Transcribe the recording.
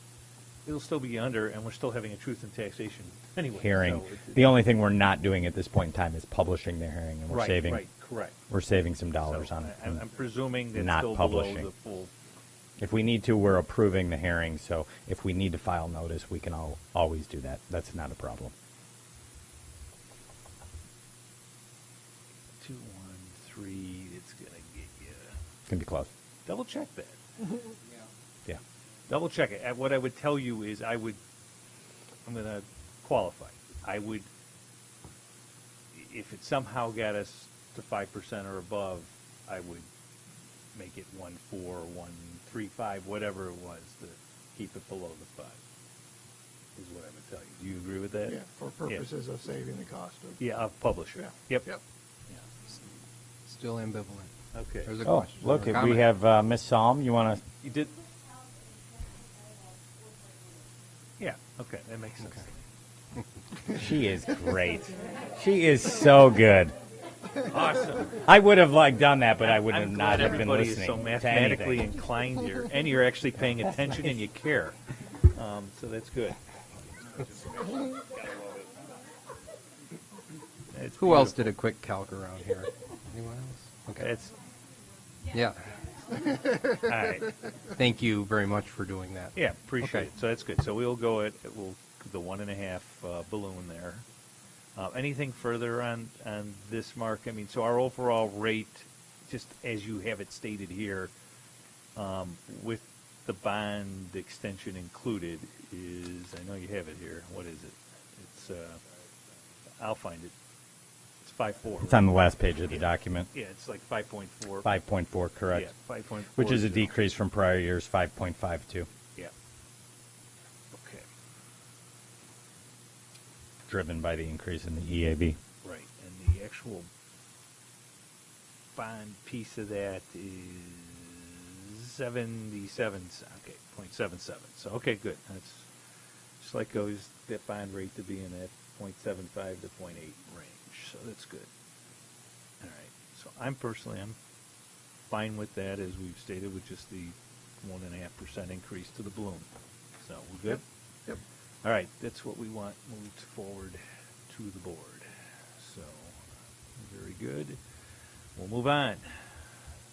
It'll still be under, and we're still having a truth and taxation anyway. Hearing. so it- The only thing we're not doing at this point in time is publishing the hearing, and we're Right, saving, Right, correct. we're saving some So dollars on it. I- I'm I'm presuming that's not still below publishing. the full, If we need to, we're approving the hearing, so if we need to file notice, we can al- always do that. That's not a problem. two, one, three, it's gonna get you. It's gonna be close. Double check that. Yeah. Double check it. And What I would tell you is I would, I'm going to qualify. I would, if it somehow got us to 5% or above, I would make it 1.4, 1.35, whatever it was to keep it below the 5 is what I would tell you. Do you agree with that? Yeah, for purposes of saving the cost of. Yeah, of publisher. Yeah. Yep. Yep. Yeah. Still ambivalent. Okay. There's a Oh, question. look, or a we comment. have uh, Miss Psalm. You want to? You did? Yeah, okay, that makes sense. She is great. she is so good. Awesome. I would have like done that, but I would I'm have glad not have been everybody is listening. so to mathematically anything. inclined here, and you're actually paying attention and you care. Um, so that's good. That's Who else beautiful. did a quick calc around here? Anyone else? Okay. That's Yeah. all right. Thank you very much for doing that. Yeah, appreciate Okay. it. So that's good. So we'll go at we'll the one and a half uh, balloon there. Uh, anything further on on this mark? I mean, so our overall rate, just as you have it stated here, um, with the bond extension included, is I know you have it here. What is it? It's uh, I'll find it. It's five four. It's on the last page of the document. Yeah, it's like five point four. Five point four, correct? Yeah, five point four. Which is a decrease from prior year's five point five two, Yeah. Okay. driven by the increase in the E EAV. Right, and the actual bond piece of that is seventy-seven, c- okay, point seven seven, so, okay, good, that's, just like goes, that bond rate to be in that point seven five to point eight range, so that's good. All right, so I'm personally, I'm fine with that, as we've stated, with just the one and a half percent increase to the balloon, so, we're good? Yep. All right, that's what we want moved forward to the board. So, very good. We'll move on.